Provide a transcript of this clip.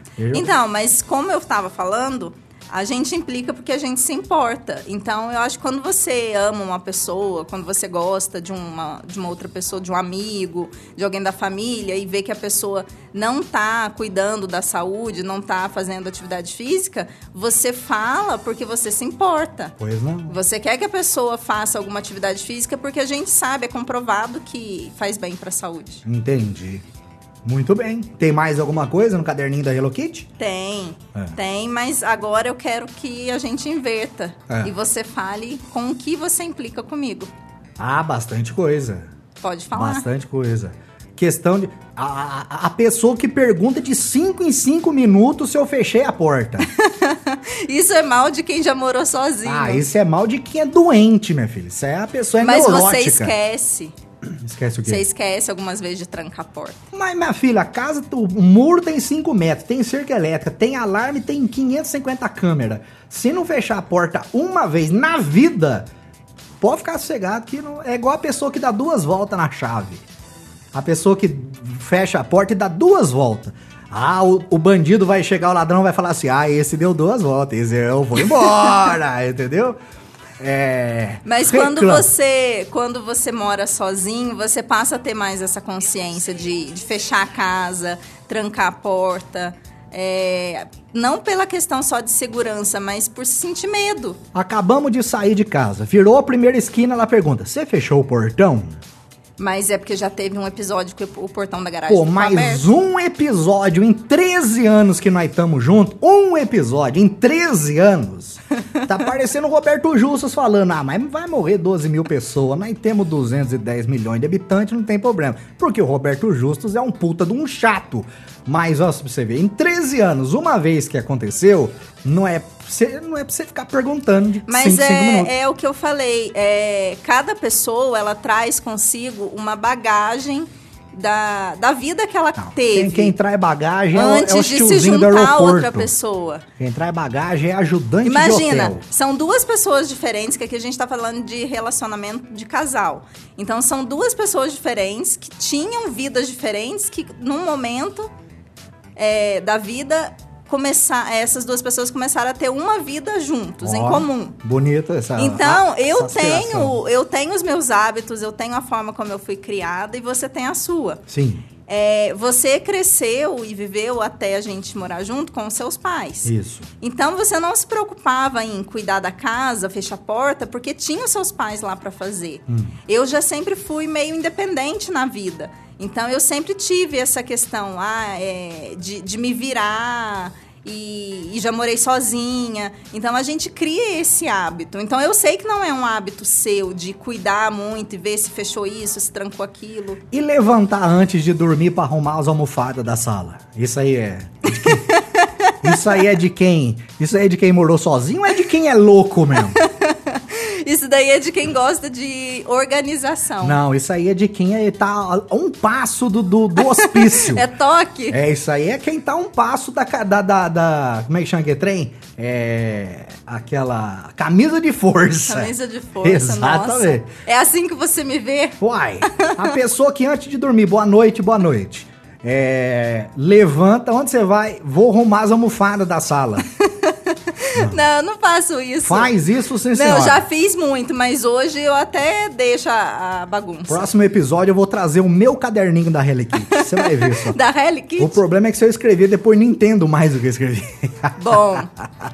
Então, mas como eu estava falando, a gente implica porque a gente se importa. Então, eu acho que quando você ama uma pessoa, quando você gosta de uma, de uma outra pessoa, de um amigo, de alguém da família, e vê que a pessoa não tá cuidando da saúde, não tá fazendo atividade física, você fala porque você se importa. Pois não. Você quer que a pessoa faça alguma atividade física porque a gente sabe, é comprovado que faz bem para a saúde. Entendi. Muito bem. Tem mais alguma coisa no caderninho da Hello Kitty? Tem, É. tem, mas agora eu quero que a gente inverta É. e você fale com o que você implica comigo. Ah, bastante coisa. Pode falar. Bastante coisa. Questão de. A, a, a pessoa que pergunta de 5 em 5 minutos se eu fechei a porta. Isso é mal de quem já morou sozinho. ah, isso é mal de quem é doente, minha filha. Isso é a pessoa é mas neurótica. você esquece. Esquece o quê? Você esquece algumas vezes de trancar a porta. Mas, minha filha, a casa, o muro tem 5 metros, tem cerca elétrica, tem alarme, tem 550 câmeras. Se não fechar a porta uma vez na vida, pode ficar sossegado que não, é igual a pessoa que dá duas voltas na chave. A pessoa que fecha a porta e dá duas voltas. Ah, o, o bandido vai chegar, o ladrão vai falar assim: ah, esse deu duas voltas, esse eu vou embora, entendeu? É. Mas quando você, quando você mora sozinho, você passa a ter mais essa consciência de, de fechar a casa, trancar a porta. é, não pela questão só de segurança, mas por sentir medo. Acabamos de sair de casa, virou a primeira esquina, ela pergunta: você fechou o portão? Mas é porque já teve um episódio que o portão da garagem Pô, mais aberto. um episódio em 13 anos que nós estamos juntos. Um episódio em 13 anos. Tá parecendo o Roberto Justus falando: ah, mas vai morrer 12 mil pessoas. Nós temos 210 milhões de habitantes, não tem problema. Porque o Roberto Justus é um puta de um chato. Mas, ó, pra você ver, em 13 anos, uma vez que aconteceu, não é, pra você- não é pra você ficar perguntando de Mas 5 minutos. é, é o que eu falei. É, cada pessoa ela traz consigo uma bagagem da, da vida que ela Não, teve Quem, quem traz bagagem é o, antes é o de se juntar a outra pessoa. Quem traz bagagem é ajudante de Imagina, são duas pessoas diferentes, que aqui a gente tá falando de relacionamento de casal. Então são duas pessoas diferentes que tinham vidas diferentes que num momento é, da vida começar, essas duas pessoas começaram a ter uma vida juntos, em Ó, comum. Bonita essa. Então, a- eu essa aspiração. tenho, eu tenho os meus hábitos, eu tenho a forma como eu fui criada e você tem a sua. Sim, É, você cresceu e viveu até a gente morar junto com os seus pais. isso. Então você não se preocupava em cuidar da casa, fechar a porta, porque tinha os seus pais lá para fazer. Hum. Eu já sempre fui meio independente na vida. Então eu sempre tive essa questão ah, é, de, de me virar. E, e já morei sozinha. Então a gente cria esse hábito. Então eu sei que não é um hábito seu de cuidar muito e ver se fechou isso, se trancou aquilo. E levantar antes de dormir pra arrumar as almofadas da sala. Isso aí é. Isso aí é de quem? Isso aí é de quem morou sozinho ou é de quem é louco mesmo? Isso daí é de quem gosta de organização. Não, isso aí é de quem é, tá a um passo do, do, do hospício. É toque? É, isso aí é quem tá a um passo da, da, da, da- Como é que chama aquele trem? É. Aquela. Camisa de força. Camisa de força, Exatamente. nossa. É assim que você me vê? Uai, a pessoa que antes de dormir, boa noite, boa noite. É, levanta, onde você vai? Vou arrumar as almofadas da sala. Não, eu não faço isso. Faz isso, sim, Não, eu já fiz muito, mas hoje eu até deixo a, a bagunça. Próximo episódio eu vou trazer o meu caderninho da Helly Kitty. Você vai ver só. Da Helly Kitty? O problema é que se eu escrever, depois não entendo mais o que eu escrevi. Bom,